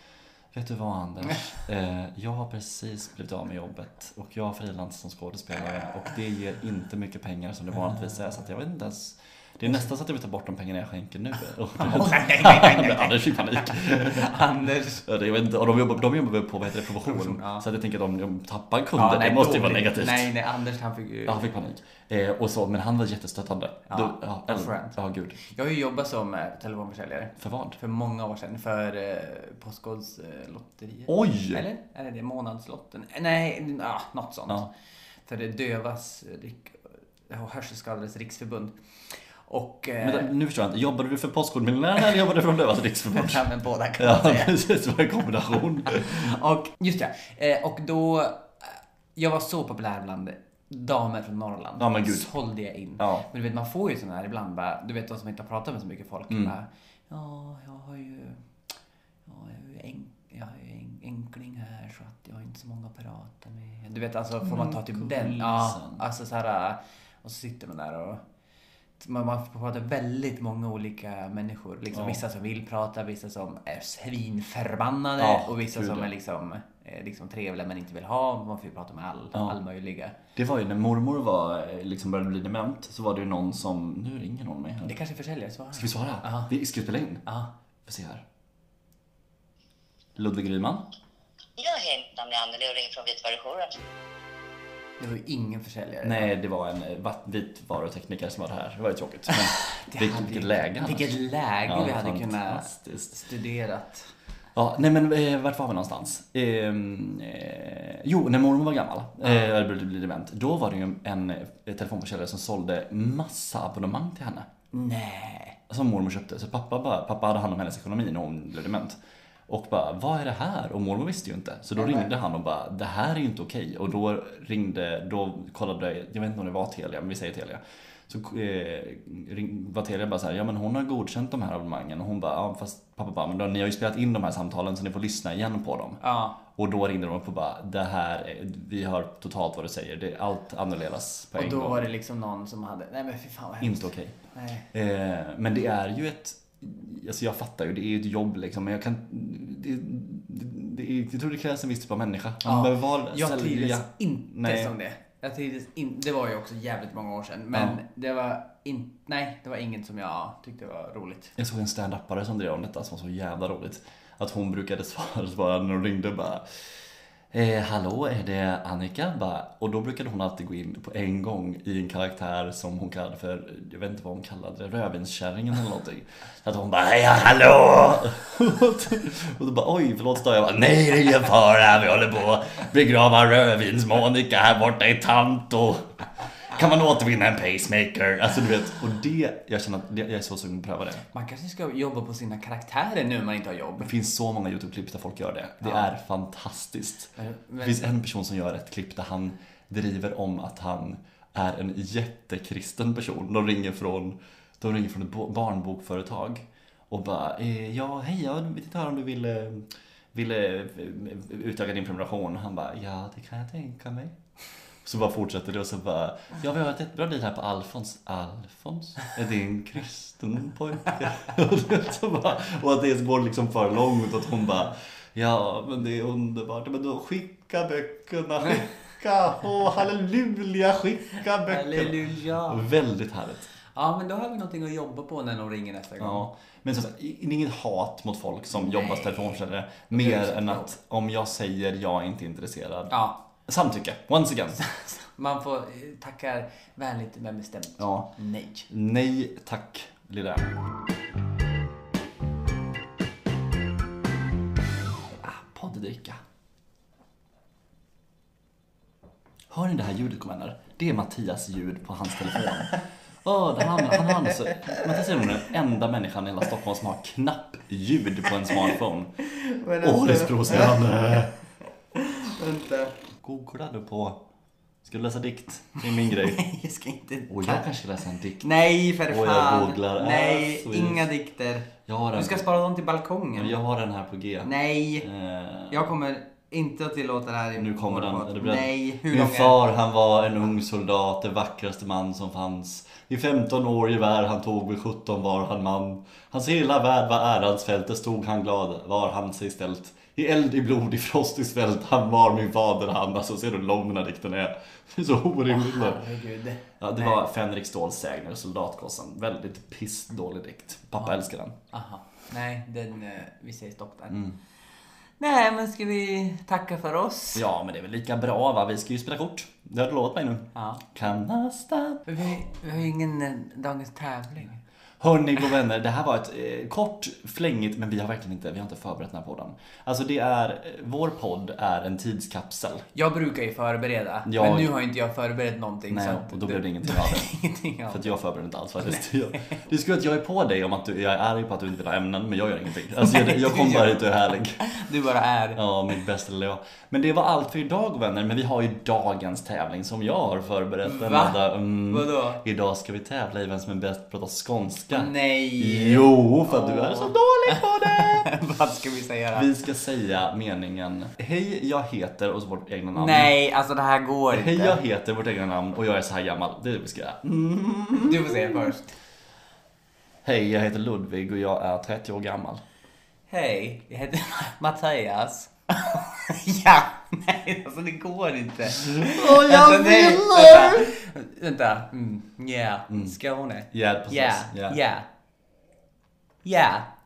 vet du vad Anders? Eh, jag har precis blivit av med jobbet och jag frilansar som skådespelare och det ger inte mycket pengar som det vanligtvis är. Så att jag vet inte ens. Det är nästan så att jag vill ta bort de pengarna jag skänker nu. Och- nej, nej, nej, nej, nej. Anders fick panik. Anders. Ja, det- Jag vet inte, och de jobbar, de jobbar väl på vad heter det, provision. Provision, ja. Så att jag tänker att de, de tappar kunder, det måste ju vara negativt. Nej, nej, Anders han fick ju... Ja, han fick panik. Eh, och så, men han var jättestöttande. Ja, Då- ja, vad eller- skönt. ja, gud. Jag har ju jobbat som eh, telefonförsäljare För vad? för många år sedan för eh, Postkodlotteriet. Oj! Eller? Är det det? Månadslotten? Eh, Nej, ja, något sånt. Ja. För det dövas eh, rik- och hörselskadades riksförbund. Och... Eh, Men, där- nu förstår jag inte. Jobbade du för Postkodmiljonärerna eller jobbade du för Dövas Riksförbund? ja, men båda kan man Ja, säga. precis. Det var en kombination. Och just det. Eh, och då... eh, Jag var så populär bland damer från Norrland. Ja, men gud. Sålde jag in. Ja. Men du vet, man får ju sådana här ibland. Bara, du vet de som inte har pratat med så mycket folk. Mm. Bara, ja, jag har ju... Ja, jag har ju en, jag har ju en, enkling här så att jag har inte så många att prata med. Du vet, alltså får man ta typ den? Ja, gulsen. alltså så här... Och så sitter man där och... Man, man får prata väldigt många olika människor. Liksom, Ja. Vissa som vill prata, vissa som är svinförbannade Ja, och vissa gud, som ja. är liksom, eh, liksom trevliga men inte vill ha. Man får ju prata med all, Ja. all möjliga. Det var ju när mormor var, eh, liksom började bli dement så var det ju någon som... Nu ringer någon mig Det här. kanske är försäljare svarar. Ska vi svara? Ja. Vi ska spela in? Ja. Vi får se här. Ludvig Ryman. Eh. Ja, hej, mitt namn är Anneli och ringer från Vitvarujouren. Det var ju ingen försäljare. Nej, det var en eh, vatt- vit varutekniker som var här. Det var ju tråkigt. Men Det vilket, hade- vilket läge annars. Vilket läge Ja, vi hade kunnat fantastiskt. studerat. Ja, nej men eh, vart var vi någonstans? Ehm, Eh, jo, när mormor var gammal, eh, det blev- det blev event, då var det ju en eh, telefonförsäljare som sålde massa abonnemang till henne. Nej. Som mormor köpte. Så pappa, bara, pappa hade hand om hennes ekonomi när hon blev dement. Och bara, vad är det här? Och mormor visste ju inte. Så då ringde han och bara, det här är ju inte okej. Och då ringde, då kollade, jag vet inte om det var Telia, men vi säger Telia. Så eh, ring, var Telia bara så här, ja men hon har godkänt de här abonnemangen. Och hon bara, ja fast pappa bara, men då, ni har ju spelat in de här samtalen så ni får lyssna igen på dem. Ja. Och då ringde de upp och bara, det här, är- vi hör totalt vad du säger. Det, allt annorledes på Och en då gång. var det liksom någon som hade... Nej men fy fan vad hemskt. Inte okej. Nej. Eh, men det är ju ett, alltså jag fattar ju, det är ju ett jobb liksom. Men jag kan, det, det, det, jag tror det krävs en viss typ av människa. Man Ja. behöver vara, Jag sälja. trivdes inte Nej. som det. Jag trivdes in, det var ju också jävligt många år sedan. Men Ja. det var inte... Nej, det var inget som jag tyckte var roligt. Jag såg en stand-upare som drev om detta som var så jävla roligt. Att hon brukade svara, svara när hon ringde bara Eh, hallå, är det Annika? Bara, och då brukade hon alltid gå in på en gång i en karaktär som hon kallade för, jag vet inte vad hon kallade det, rödvinskärringen eller någonting. Så att hon bara, hej, hallå! och då bara, oj, förlåt, stör jag? Bara, Nej, det är ingen fara, vi håller på att begrava rödvins-Monica här borta i Tanto. Kan man återvinna en pacemaker? Alltså du vet, och det, jag känner att det, jag är så sugen på att pröva det. Man kanske ska jobba på sina karaktärer nu när man inte har jobb. Det finns så många YouTube-klipp där folk gör det. Det är fantastiskt. Eh, Men- Det finns en person som gör ett klipp där han driver om att han är en jättekristen person. De ringer från, de ringer från ett bo- barnbokföretag och bara eh, ja, hej, jag vill inte höra om du vill, eh, vill eh, utöka din prenumeration. Han bara ja, det kan jag tänka mig. Så bara fortsätter det och så bara Ja vi har ett jättebra liv här på Alfons Alfons? Är det en kristen pojke? Och så bara, och att det går liksom för långt att hon bara Ja men det är underbart, men då skicka böckerna, skicka, åh halleluja, skicka böckerna Halleluja! Väldigt härligt Ja, men då har vi någonting att jobba på när någon ringer nästa gång. Ja, men som sagt, i- inget hat mot folk som jobbar som telefonförsäljare Det är Mer så än bra. att om jag säger jag är inte intresserad Ja, Samtycke, once again man får eh, tackar vänligt men bestämt. Ja, Nej. Nej tack, lilla Ah, Podddricka. Hör ni det här ljudet kommander? Det är Mattias ljud på hans telefon. Oh, han, han har alltså, Mattias är nog den enda människan i hela Stockholm som har knappljud på en smartphone. Men alltså- Åh, det är så provocerande. vänta. Googla du på... Ska du läsa dikt? Det är min grej. Jag ska inte... Och jag kanske ska läsa en dikt. Nej, för Och jag fan. googlar. Nej, Ah, så inga dikter. Jag har Du den, ska spara dem till balkongen. jag har den här på G. Nej, Eh, jag kommer inte att tillåta det här i Nu vår kommer den. podd. Är du beredd? Nej, hur Min lång är far han var en ung soldat, den vackraste man som fanns. I 15 år gevär han tog, vid 17 var han man. Hans hela värld var ärans fält, där stod han glad, var han sig ställt. I eld, i blod, i frost, i svält, han var min fader han. Alltså ser du hur lång den här dikten är? Det är så orimligt lång. Herregud. Ja, det var Fänrik Ståhls sägner, Soldatgossen. Väldigt pissdålig dikt. Pappa älskar den. Aha. Nej, den, eh, vi säger stopp där. Mm. Nej, men ska vi tacka för oss? Ja, men det är väl lika bra va? Vi ska ju spela kort. Det har du lovat mig nu. Ja. Kanasta Men Vi, vi har ju ingen eh, dagens tävling. Hörni, våra vänner, det här var ett eh, kort, flängigt, men vi har verkligen inte, vi har inte förberett den här podden. Alltså det är, eh, vår podd är en tidskapsel. Jag brukar ju förbereda, Ja. men nu har inte jag förberett någonting. Nej, så att och då det- blev det ingenting av det. ingenting av För att det. jag förbereder inte alls faktiskt. Jag- Det är skönt att jag är på dig om att du, jag är arg på att du inte vill ha ämnen, men jag gör ingenting. Alltså jag, Nej, jag du kommer bara gör- hit och är härlig. Du bara är. Ja, mitt bästa lilla jag. Men det var allt för idag vänner, men vi har ju dagens tävling som jag har förberett. Va? Amanda. Mm. Vadå? Idag ska vi tävla i vem som är bäst på att prata skånska. Nej! Jo, för att du är så dålig på det! Vad ska vi säga då? Vi ska säga meningen Hej, jag heter och så vårt egna namn. Nej, alltså det här går Hej, jag inte. heter vårt egna namn och jag är så här gammal. Det är det vi ska göra. Mm. Du får säga först. Hej, jag heter Ludvig och jag är 30 år gammal. Hej, jag heter Mattias. ja, nej alltså det går inte. Åh, Alltså, nej, vänta. Vänta. Mm. Yeah. Skåne. Ja, precis. Yeah. Ja. Yeah. Yeah.